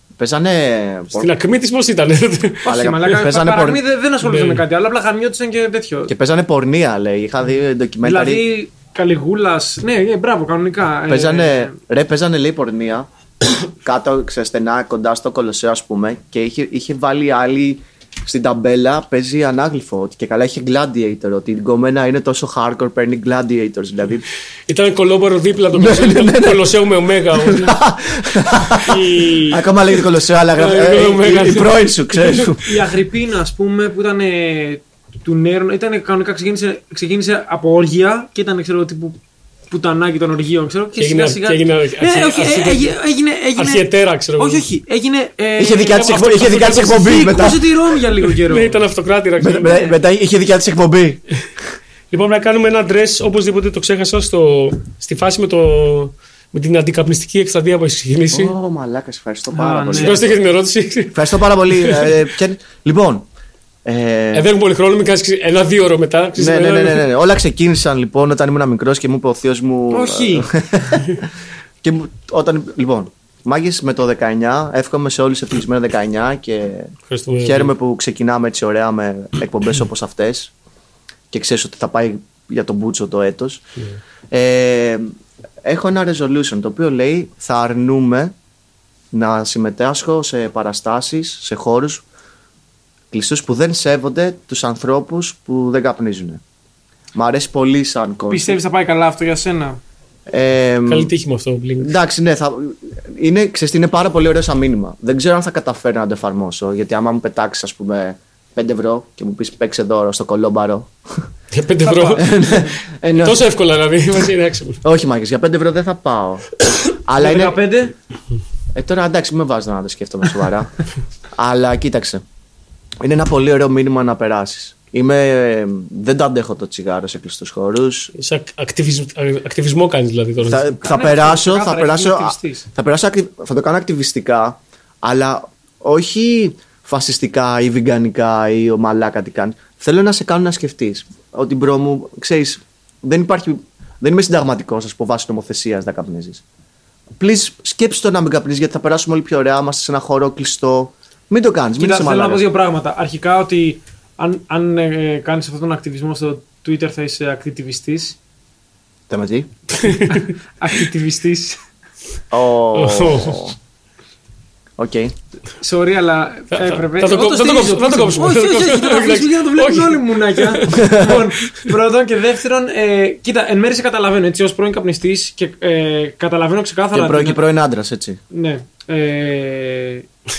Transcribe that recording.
Παίζανε. Στην ακμή τη πώ ήταν. Μαλάκα, Όχι, μαλάκα. παίζανε παρακμή πορ- δεν, δεν ασχολούνται Ναι. με κάτι άλλο. Απλά χαρμιώτησαν και τέτοιο. Και παίζανε πορνεία, λέει. Είχα δει ντοκιμένταρι. Δηλαδή, Καλιγούλα. Ναι, ναι, μπράβο, κανονικά. Ε, Παίζανε, ρε, παίζανε λέει πορνεία κάτω σε στενά κοντά στο Κολοσσέο, α πούμε. Και είχε, είχε βάλει άλλη στην ταμπέλα παίζει ανάγλυφο. Ότι και καλά είχε Gladiator. Ότι η γκομένα είναι τόσο hardcore, παίρνει Gladiators. Δηλαδή. Ήταν κολόμπορο δίπλα Ναι, από το Κολοσσέου με Ωμέγα. όμως. Η- Ακόμα λέει Κολοσσέο, αλλά γράφει. Ε, ε, εγώ, η- μεγάλη. Η πρώην σου, ξέρει. Η Αγρυπίνα, α πούμε, που ήταν ε, του Νέρων, ήταν κανονικά ξεκίνησε, ξεκίνησε από όργια και ήταν, ξέρω, τύπου πουτανάκι των οργείων, ξέρω. Και, Και έγινε- σιγά σιγά. και έγινε Ναι, όχι, αρχι- ε, αρχι- έγινε- έγινε. έγινε- Αρχιετέρα, ξέρω εγώ. Όχι, όχι. Έγινε. ε, Είχε δικιά τη εκπομπή, είχε δικιά της εκπομπή μετά. Δίκωσε τη Ρώμη για λίγο καιρό. Ναι, ήταν αυτοκράτηρα. Με- ξέρω. με- Μετά είχε δικιά τη εκπομπή. Λοιπόν, να κάνουμε ένα dress, οπωσδήποτε το ξέχασα στο, στη φάση με, το, με την αντικαπνιστική εκστρατεία που έχει ξεκινήσει. Ω, μαλάκα, σε ευχαριστώ Α, πάρα πολύ. ναι. Συγχωρείτε για την ερώτηση. Ευχαριστώ πάρα πολύ. ε, και- λοιπόν. ε, Ε, δεν έχουμε πολύ χρόνο, μην κάνει ένα-δύο ώρο μετά. ξέρεις, ναι, ναι, ναι, ε, ένα- ναι, ναι, ναι. Όλα ξεκίνησαν λοιπόν όταν ήμουν μικρό και μου είπε ο θείο μου. ε, Όχι. και μου- όταν. Λοιπόν, μάγε με το 19, εύχομαι σε όλου ευτυχισμένο 19 και Ευχαριστούμε. χαίρομαι που ξεκινάμε έτσι ωραία με εκπομπέ όπω αυτέ. και ξέρει ότι θα πάει για τον Μπούτσο το έτο. Ε, έχω ένα resolution το οποίο λέει θα αρνούμε να συμμετάσχω σε παραστάσεις, σε χώρους κλειστούς που δεν σέβονται τους ανθρώπους που δεν καπνίζουν. Μ' αρέσει πολύ σαν κόνσεπτ. Πιστεύει θα πάει καλά αυτό για σένα. Ε, Καλή τύχη με αυτό, Blink. Εντάξει, ναι, θα... είναι, ξέρεις, τι, είναι πάρα πολύ ωραίο σαν μήνυμα. Δεν ξέρω αν θα καταφέρω να το εφαρμόσω. Γιατί άμα μου πετάξει, α πούμε, 5 ευρώ και μου πει παίξε δώρο στο κολόμπαρο. Για 5 Ε, ευρώ. Ενώ... Τόσο εύκολα δηλαδή. Μας είναι άξιμο. Όχι, Μάκη, για 5 ευρώ δεν θα πάω. Αλλά είναι. 15. Ε, τώρα εντάξει, μην με βάζει να το σκέφτομαι σοβαρά. Αλλά κοίταξε. Είναι ένα πολύ ωραίο μήνυμα να περάσει. Είμαι... Δεν το αντέχω το τσιγάρο σε κλειστού χώρου. Σαν ακτιβισμ- ακτιβισμό κάνει δηλαδή τώρα. Θα, θα Κάνε περάσω, θα ξεκάθαρα, περάσω, γίνε ακτιβιστής. θα περάσω, ακτιβ- θα το κάνω ακτιβιστικά, αλλά όχι φασιστικά ή βιγκανικά ή ο μαλάκα τι κάνει. Θέλω να σε κάνω να σκεφτεί ότι μπρο μου, ξέρει, δεν υπάρχει. Δεν είμαι συνταγματικό, α πω, βάσει νομοθεσία να καπνίζει. Please, σκέψτε το να μην καπνίζει, γιατί θα περάσουμε όλοι πιο ωραία. Είμαστε σε ένα χώρο κλειστό. Μην το κάνει, μην Κοίτα, είσαι θέλω να πω μαλάκα. δύο πράγματα. Αρχικά ότι αν, αν ε, κάνει αυτόν τον ακτιβισμό στο Twitter θα είσαι ακτιβιστή. Τα με τι. Ακτιβιστή. Ω. Οκ. Sorry, αλλά Θα- έπρεπε. θα το Εγώ κόψω- θα το στηρίζω. κόψω- θα το κόψω. Όχι, όχι, όχι. Εντάξει. Θα το αφήσουμε γιατί να το βλέπουν Όχι. όλοι μουνάκια. λοιπόν, πρώτον και δεύτερον, ε, κοίτα, εν μέρει σε καταλαβαίνω έτσι ω πρώην καπνιστή και ε, καταλαβαίνω Και ξεκάθαρα. πρώην την- και πρώην άντρα, έτσι. Ναι. Ε,